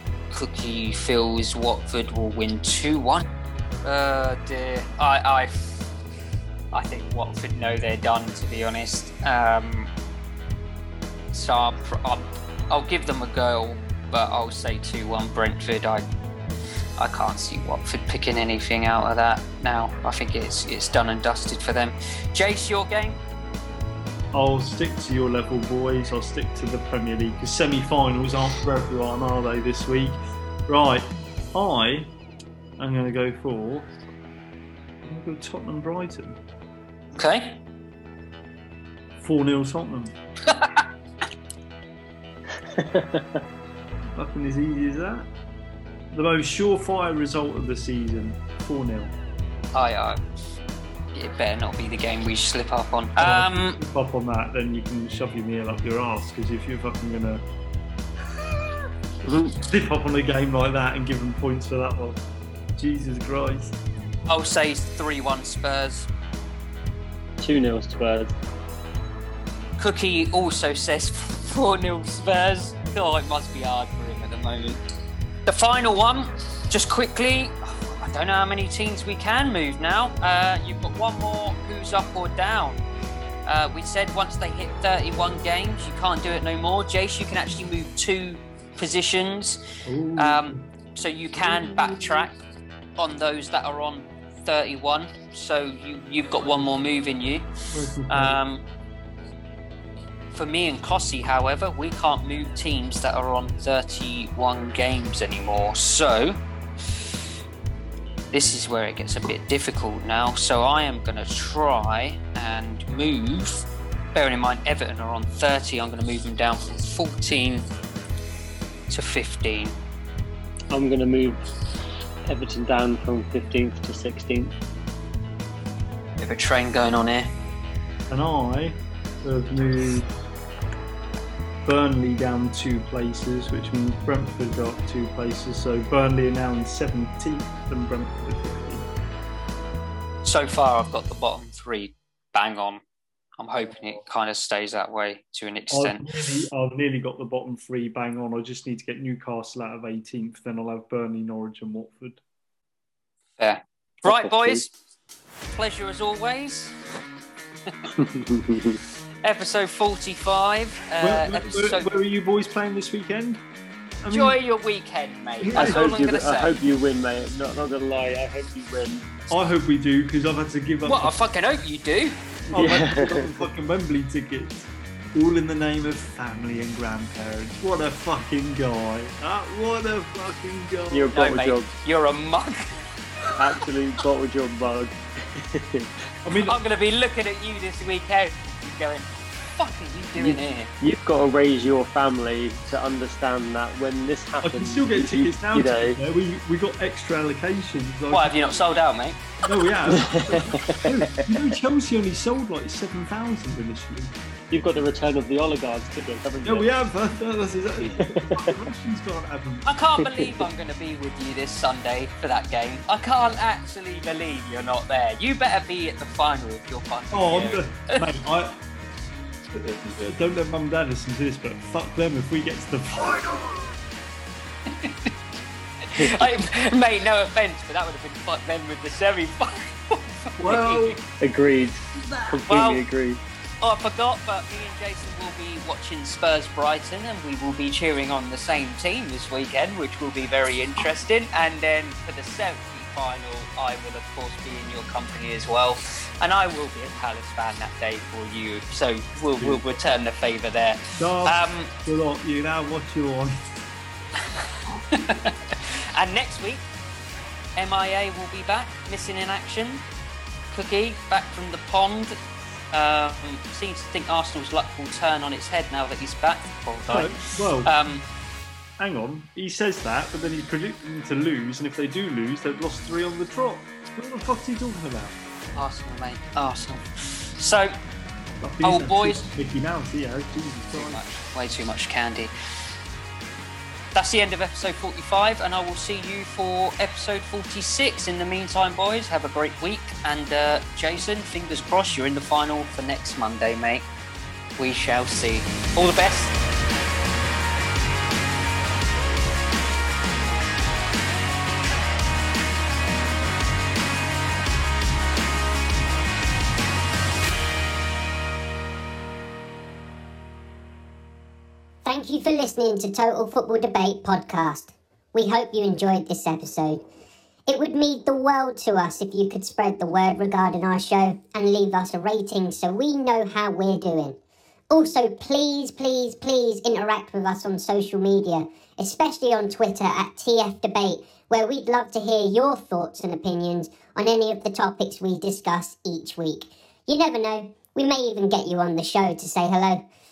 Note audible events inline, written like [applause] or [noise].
Cookie feels Watford will win 2 1. Uh, dear. I, I, I think Watford know they're done, to be honest. Um, so I'm, I'm, I'll give them a go, but I'll say 2 1 Brentford. I, I can't see Watford picking anything out of that now. I think it's it's done and dusted for them. Jace, your game? I'll stick to your level, boys. I'll stick to the Premier League because semi-finals aren't for everyone, are they? This week, right? I am going to go for. I'm going to go Tottenham Brighton. Okay. Four 0 Tottenham. [laughs] Fucking as easy as that. The most surefire result of the season. Four 0 I, uh, it better not be the game we slip up on. Um, If up on that, then you can shove your meal up your ass because if you're fucking gonna [laughs] slip up on a game like that and give them points for that one, Jesus Christ! I'll say 3 1 Spurs. 2 0 Spurs. Cookie also says 4 0 Spurs. Oh, it must be hard for him at the moment. The final one, just quickly, I don't know how many teams we can move now. Uh, you've got one more who's up or down. Uh, we said once they hit 31 games, you can't do it no more. Jace, you can actually move two positions. Um, so you can backtrack on those that are on 31. So you, you've got one more move in you. Um, for me and Cossie, however, we can't move teams that are on 31 games anymore. So this is where it gets a bit difficult now. So I am going to try and move. Bearing in mind Everton are on 30, I'm going to move them down from 14 to 15. I'm going to move Everton down from 15th to 16th. Bit of a train going on here. and I have moved Burnley down two places, which means Brentford got two places. So Burnley are now in 17th and Brentford 15th. So far, I've got the bottom three bang on. I'm hoping it kind of stays that way to an I've extent. nearly, I've nearly got the bottom three bang on. I just need to get Newcastle out of 18th, then I'll have Burnley, Norwich, and Watford. Fair. Right, boys. Pleasure as always. [laughs] Episode 45. Uh, where, where- episode... where- where are you boys playing this weekend? I mean, Enjoy your weekend, mate. I I That's all I'm hope, you, going to I hope you win, mate. Not, not gonna lie, I hope you win. I hope we do because I've had to give up. Well, I fucking hope you do. I've had to give up fucking Wembley tickets. All in the name of family and grandparents. What a fucking guy. Ah, what a fucking guy. You're a No, bottle mate, job. you're a mug. Absolute bottle job bug. I mean, I'm going to be looking at you this weekend going, fuck are you doing here? You've got to raise your family to understand that when this happens. I happens, can still get tickets now. You to know, be we, we got extra allocations. Like, What, have you not sold out, mate? No, we have. [laughs] you know, Chelsea only sold like 7,000 initially. you've got the return of the oligarchs tickets, haven't you? No, we have. [laughs] That's exactly. the Russians can't have them. I can't believe I'm going to be with you this Sunday for that game. I can't actually believe you're not there. You better be at the final if you're fun. Oh, I'm gonna, [laughs] mate, I. Don't let mum and dad listen to this, but fuck them if we get to the final. [laughs] I, mate, no offence, but that would have been fuck them with the semi [laughs] final. Well, Agreed. Completely Well- agreed. Oh, I forgot, but me and Jason will be watching Spurs Brighton and we will be cheering on the same team this weekend, which will be very interesting. And then for the semi final, I will, of course, be in your company as well. And I will be a Palace fan that day for you. So we'll, we'll return the favour there. no, Um. You now what you want. [laughs] and next week, MIA will be back, missing in action. Cookie back from the pond. Um, seems to think Arsenal's luck will turn on its head now that he's back. No, well, Um, hang on. He says that, but then he's predicting them to lose, and if they do lose, they've lost three on the trot. What the fuck are you talking about? Arsenal, mate. Arsenal. So, Like, he's Oh, boys. Mickey Mouse, he has. Jesus too Christ. much, way too much candy. That's the end of episode 45, and I will see you for episode 46. In the meantime, boys, have a great week. And uh, Jason, fingers crossed, you're in the final for next Monday, mate. We shall see. All the best. You for listening to Total Football Debate podcast. We hope you enjoyed this episode. It would mean the world to us if you could spread the word regarding our show and leave us a rating so we know how we're doing. Also, please, please, please interact with us on social media, especially on Twitter at TF Debate, where we'd love to hear your thoughts and opinions on any of the topics we discuss each week. You never know, we may even get you on the show to say hello.